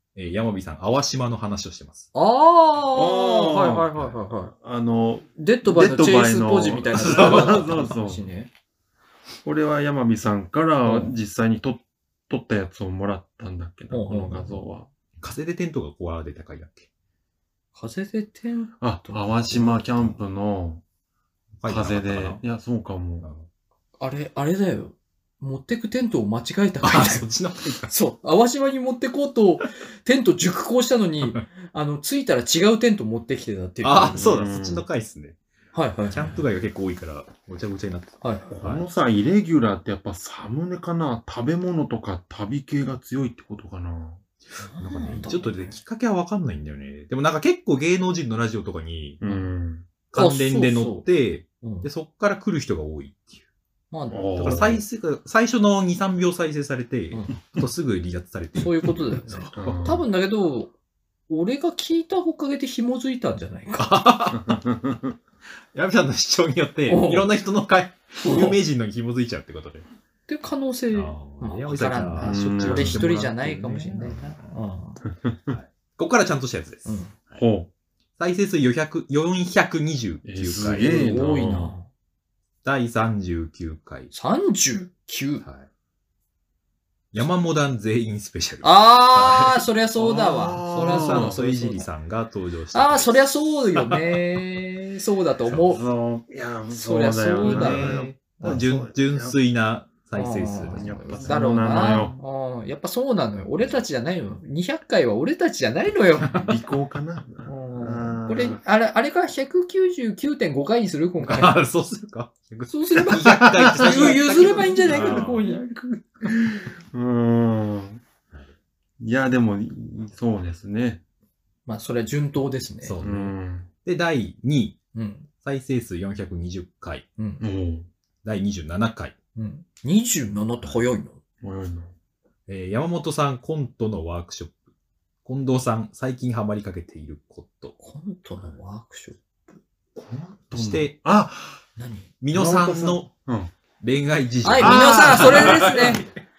えー山火さん、淡島の話をしてます。ああはいはいはいはいはい。あの、デッドバイのチェイスポジみたいな。デッドバイのそうそうそうね。これは山美さんからうん実際に撮撮ったやつをもらったんだっけど、うんこの画像は。風でテントが壊れた回だっけ風で天あ、淡島キャンプの風書いてなかでっ。いや、そうかたかなも。あれ、あれだよ。持ってくテントを間違えたかあ、ら。そっちの回か。そう。淡島に持ってこうと、テント熟考したのに、あの、着いたら違うテント持ってきてたっていう。あは、いそうだ、うんそっちの回っすね。はい。キャンプ街が結構多いから、ごちゃごちゃになってた。はいこはい。のさ、イレギュラーってやっぱサムネかな食べ物とか旅系が強いってことかななんかね、ちょっとね、きっかけはわかんないんだよね。でもなんか結構芸能人のラジオとかにうん。関連で乗って、うんで、そっから来る人が多いっていう。まあおーだから再生が、最初の2、3秒再生されて、うんあとすぐ離脱されて。そういうことだよね。うん多分だけど、俺が聞いたおかげで紐づいたんじゃないか。ヤビさんの主張によって、おういろんな人の回、有っ名人のに紐づいちゃうってことで。て可能性。ーわからんなヤビさんうんは俺しょっ一ちゅう人じゃないかもしれないな。こうこからちゃんとしたやつです。ん。ほ再生数400 429えーす回。げえな多いな。第39回。 39。はい。山モダン全員スペシャル。あー、そりゃそうだわ。あーそりゃそうあだ。の、そそりいゃそじうりだ。さんが登場した。あー、そりゃそうよ ね。そうだとう。思う。そう。いや、そそうりゃだそうよだねね。ね純純粋な再生数うんやっぱだろそううなな。うんやっぱそうなのよ。俺たちじゃないのよ。200回は俺たちじゃないの よ。尾行かなうんうんこれ、あれ、あれから199.5回にする今 回。あ そうするか そうすれば、 200回って最初に言ったけど譲ればいいんじゃないかうな、んこういう。うーん。いや、でも、そうですね。まあ、それは順当ですね。そううね。ん。で、第2位。うん。再生数420回。うん。も第27回。うん。27って早いのう、泳いの。えー山本さんコントのワークショップ。近藤さん最近ハマりかけていること。コントのワークショップ。そして、あ何美濃さんのうん。恋愛事情。はい、あ皆ーさん、それですね。